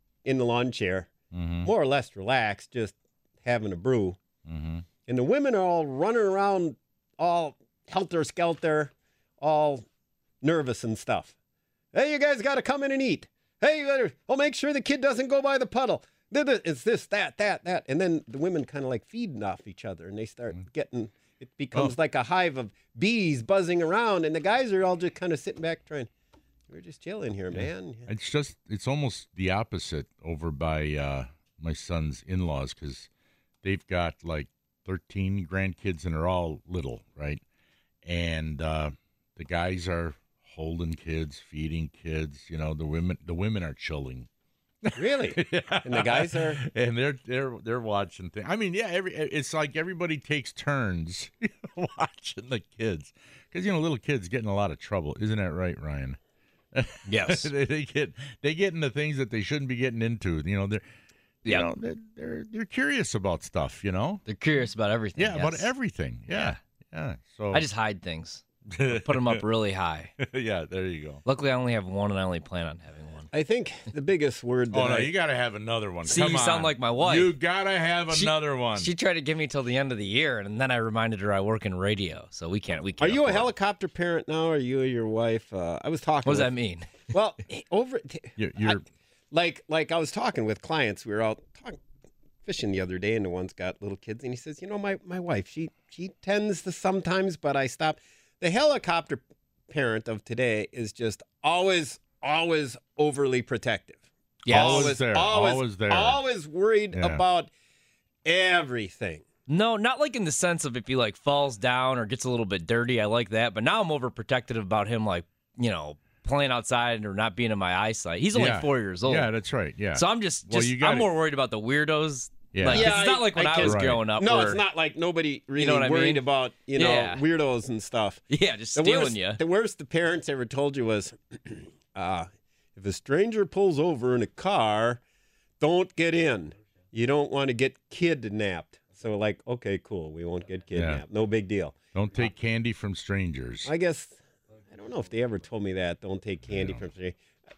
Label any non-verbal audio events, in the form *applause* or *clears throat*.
in the lawn chair, Mm-hmm. more or less relaxed, just having a brew, Mm-hmm. and the women are all running around, all helter skelter, all nervous and stuff. Hey, you guys got to come in and eat. Hey, you gotta, oh, make sure the kid doesn't go by the puddle. Th- th- It's this, that, that, that. And then the women kind of like feeding off each other and they start getting, it becomes Mm-hmm. Oh. like a hive of bees buzzing around. And the guys are all just kind of sitting back trying, we're just chilling *laughs* here, man. It's just it's almost the opposite over by uh, my son's in-laws because they've got like 13 grandkids and they're all little, right? And uh, the guys are holding kids, feeding kids. You know, the women the women are chilling, *laughs* Really? and the guys are, and they're they're they're watching things. I mean, yeah, every e, it's like everybody takes turns *laughs* watching the kids because you know little kids get in a lot of trouble, isn't that right, Ryan? *laughs* Yes. they, they get they get into things that they shouldn't be getting into. You know, they're you Yeah. know they're, they're they're curious about stuff. You know, They're curious about everything. yeah, about yes. everything. Yeah, yeah. So I just hide things. Put them up really high. *laughs* yeah, there you go. Luckily, I only have one, and I only plan on having one. I think the biggest word that Oh no, I- you gotta have another one. See, Come you sound on. like my wife. You gotta have She- another one. She tried to give me till the end of the year, and then I reminded her I work in radio, so we can't. Are We can't you a afford it. helicopter parent now? Or are you or your wife? Uh, I was talking. What does with- that mean? Well, *laughs* eh, over t- you're, you're like like I was talking with clients. We were out talk, fishing the other day, and the one's got little kids, and he says, "You know, my my wife, she she tends to sometimes, but I stop." The helicopter parent of today is just always always overly protective. Yes. Always there, always there. always worried Yeah. about everything. No, not like in the sense of if he like falls down or gets a little bit dirty. I like that, but now I'm overprotective about him, like you know, playing outside or not being in my eyesight. He's only Yeah. four years old, yeah, that's right. Yeah. so I'm just Well, just you gotta- I'm more worried about the weirdos. Yeah. Like, Yeah, it's not I- like when I I, can- was Right. growing up. No, where- it's not like nobody really Uh, know what I worried mean? about you know Yeah. weirdos and stuff. *laughs* Yeah, just The stealing worst, you. the worst the parents ever told you was, *clears throat* uh, if a stranger pulls over in a car, don't get in. You don't want to get kidnapped. So like, okay, cool, we won't get kidnapped. No big deal. Don't take candy from strangers. I guess I don't know if they ever told me that. Don't take candy from stranger.